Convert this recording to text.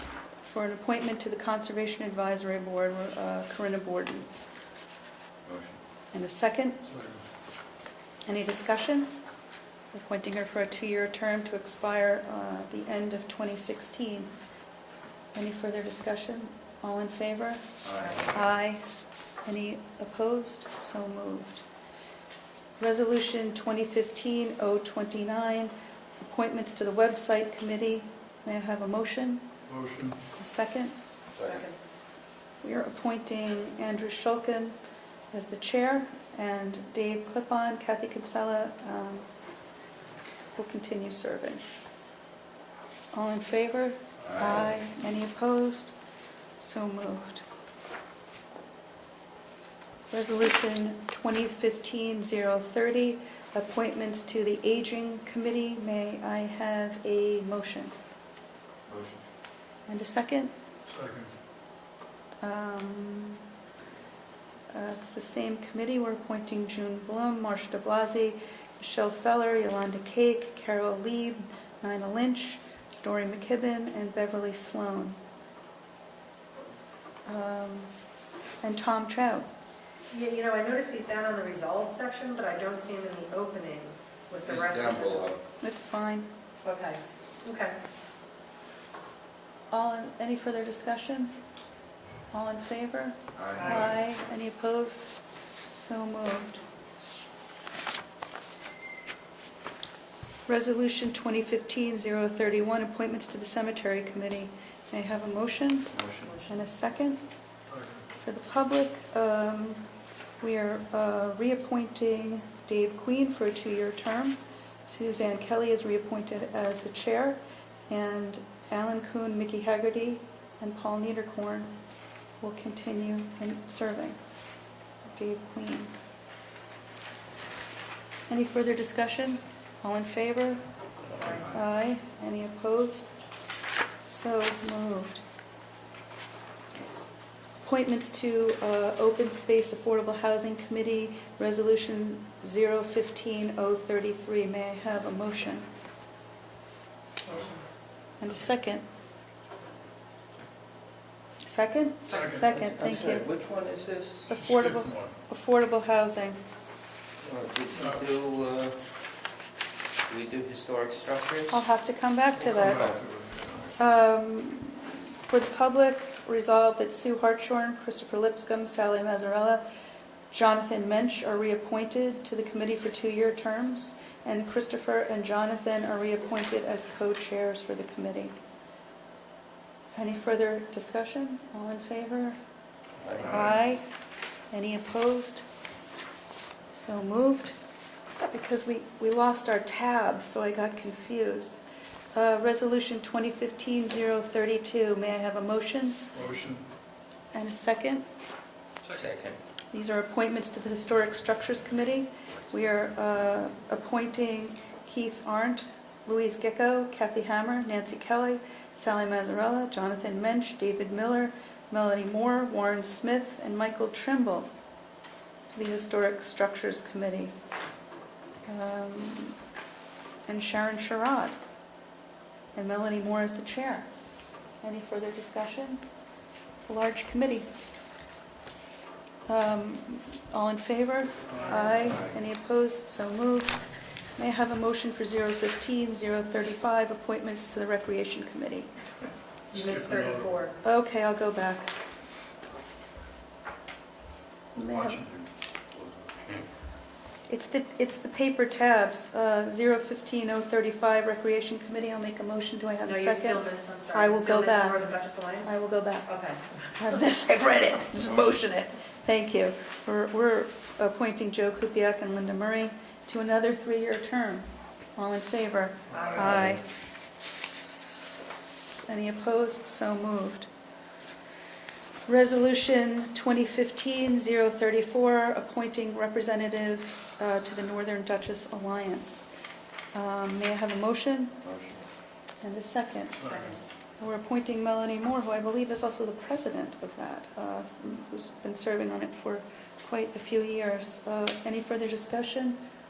for an appointment to the Conservation Advisory Board, uh, Corinna Borden? Motion. And a second? Any discussion? Appointing her for a two-year term to expire uh, the end of 2016. Any further discussion? All in favor? Aye. Aye. Any opposed? So moved. Resolution 2015-029, appointments to the website committee. May I have a motion? Motion. A second? Second. We are appointing Andrew Shulkin as the chair, and Dave Clipon, Kathy Kinsella um, will continue serving. All in favor? Any opposed? So moved. Resolution 2015-030, appointments to the Aging Committee. May I have a motion? Motion. And a second? Second. Um, uh, It's the same committee, we're appointing June Blum, Marsha de Blasi, Michelle Feller, Yolanda Cake, Carol Lieb, Nina Lynch, Dory McKibben, and Beverly Sloan. Um, And Tom Trout. Yeah, you know, I noticed he's down on the resolve section, but I don't see him in the opening with the It's rest of down them. below. That's fine. Okay, okay. All, in- any further discussion? All in favor? Aye. Any opposed? So moved. Resolution 2015-031, appointments to the Cemetery Committee. May I have a motion Motion. and a second? For the public, um, we are uh, reappointing Dave Queen for a two-year term. Suzanne Kelly is reappointed as the chair, and Alan Kuhn, Mickey Haggerty, and Paul Niederkorn will continue in serving. Dave Queen. Any further discussion? All in favor? Aye. Any opposed? So moved. Appointments to uh, Open Space Affordable Housing Committee, Resolution 015-033. May I have a motion Motion. and a second? Second? Second. Second, thank I'm sorry, you. which one is this? Affordable, affordable housing. Or Did we do, uh, did we do historic structures? I'll have to come back to that. Aye. Um, For the public, resolve that Sue Hartshorn, Christopher Lipscomb, Sally Mazzarella, Jonathan Mensch are reappointed to the committee for two-year terms, and Christopher and Jonathan are reappointed as co-chairs for the committee. Any further discussion? All in favor? Aye. Aye. Any opposed? So moved. Because we, we lost our tab, so I got confused. Uh, Resolution 2015-032, may I have a motion Motion. and a second? Second. These are appointments to the Historic Structures Committee. We are uh, appointing Keith Arndt, Louise Gecko, Kathy Hammer, Nancy Kelly, Sally Mazzarella, Jonathan Mensch, David Miller, Melanie Moore, Warren Smith, and Michael Trimble to the Historic Structures Committee. Um, And Sharon Sherrod. And Melanie Moore is the chair. Any further discussion? A large committee. Um, All in favor? Uh, Aye. Any opposed? So moved. May I have a motion for 015, 035, appointments to the Recreation Committee? You missed Skip another. 34. Okay, I'll go back. We're Ma'am. watching It's the, it's the paper tabs, uh, 015, 035, Recreation Committee. I'll make a motion. Do I have No, a you second? still missed, I'm sorry. I You will still go missed back. Northern Duchess Alliance? I will go back. Okay. have this, I've read it, just motion it. Thank you. We're- We're appointing Joe Kupiec and Linda Murray to another three-year term. All in favor? Aye. Any opposed? So moved. Resolution 2015-034, appointing representative uh, to the Northern Duchess Alliance. Um, May I have a motion it. Motion. and a second? Second. We're appointing Melanie Moore, who I believe is also the president of that, uh, who's been serving on it for quite a few years. Uh, Any further discussion?